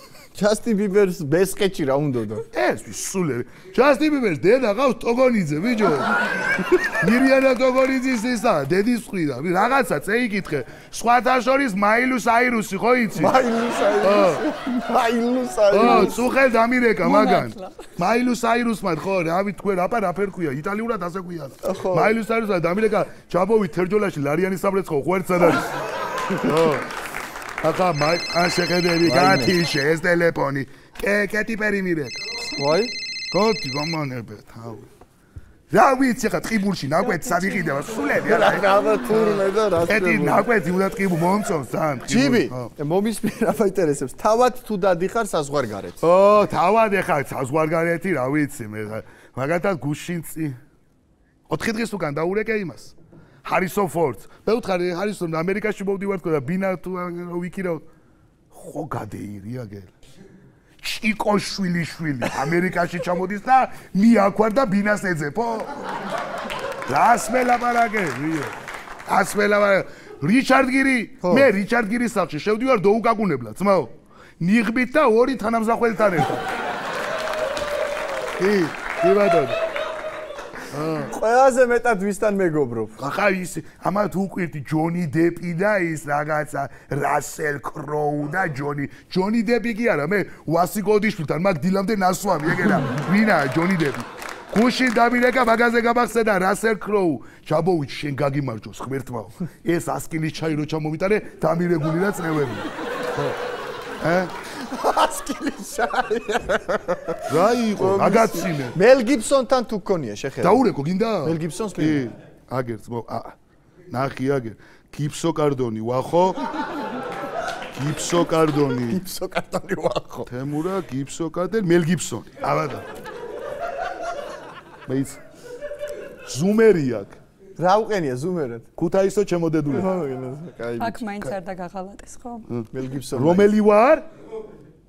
ჯასტინ ბიბერს ბესკეთში რა უნდა და? ეს სულები ჯასტინ ბიბერს დედა ყავს ტოგონიძე ბიჭო მირიანა ტოგონიძის ისა დედის ხვიდა. რაღაცა წეიკითხე. სხვათა შორის მაილუს აირუსი ხო იცი? მაილუს აირუსი მაილუს აირუსი ო წუხელ დამირეკა მაგან. მაილუს აირუსმა ხო რავი თქვენ აპა რა ფერ ქვია იტალიურად ასე ქვია მაილუს აირუსა დამირეკა ჯაბოვი თერჯოლაში ლარიანის სამრეცხო ხვერცად არის ო ახლა მაი ან შეხედები გათიშე ეს ტელეფონი. კე კეთი პერიმირე ვაი. გოთი გამანებე თავი. რა ვიცი ხა ტყიბულში ნაკვეთი სად იყიდება სულები რა რა თურმე და რა კეთი ნაკვეთი უნდა ტყიბუ მომწონს ძალიან ჯიბი მომისმენ რა ინტერესებს თავად თუ დადიხარ საზღვარგარეთ. ო თავად ეხარ საზღვარგარეთი რა ვიცი მე მაგათაც გუშინცი 4 დღის უკან დაურეკე იმას ჰარისონ ფორდს. მე ვთხარი ჰარისონ ამერიკაში მოვდივარ თქო და ბინა თუ ვიკირავ ხო გადეირია გელ. ჩიკო შვილი შვილი ამერიკაში ჩამოდის და მიაქვარ და ბინას ეძებო. რას მელაპარაკე? რას მელაპარაკე? რიჩარდ გირი, მე რიჩარდ გირის სახში შევდივარ დოუკაკუნებლად, ძმაო. ნიღბით და ორი თანამზახველთან ერთად. კი, კი ბატონო. ყველაზე მეტად ვისთან მეგობრობ? ახლა ის ამათ უკვირთი ჯონი დეპი და ის რაღაცა რასელ კროუ და ჯონი. ჯონი დეპი კი არა მე ვასი გოდიშვილთან მაგ დილამდე ნასვამი ეგენა. ვინა ჯონი დეპი. გუში დამირეკა მაგაზე გამახსენა რასელ კროუ. ჯაბოვიჩ შენ გაგიმარჯოს ღმერთმაო. ეს ასკილის ჩაი რო ჩამომიტარე დამირეგული და წნევები. ხო ჰა ასკილიშარი. რა იყო? აგაცინე. მელ გიბსონთან თუ გქონია შეხედა. დაურეკო გინდა? მელ გიბსონს კი. აგერც მო ა ნახი აგერ. გიბსო კარდონი ვახო. გიბსო კარდონი. გიბსო კარდონი ვახო. თემურა გიბსო კარდენ მელ გიბსონი. ავადა. მეც ზუმერი აქვს. რა უყენია ზუმერად? ქუთაისო ჩემოდედული. აქ მაინც არ დაგაღალატეს ხო? მელ გიბსონი. რომელი ვარ?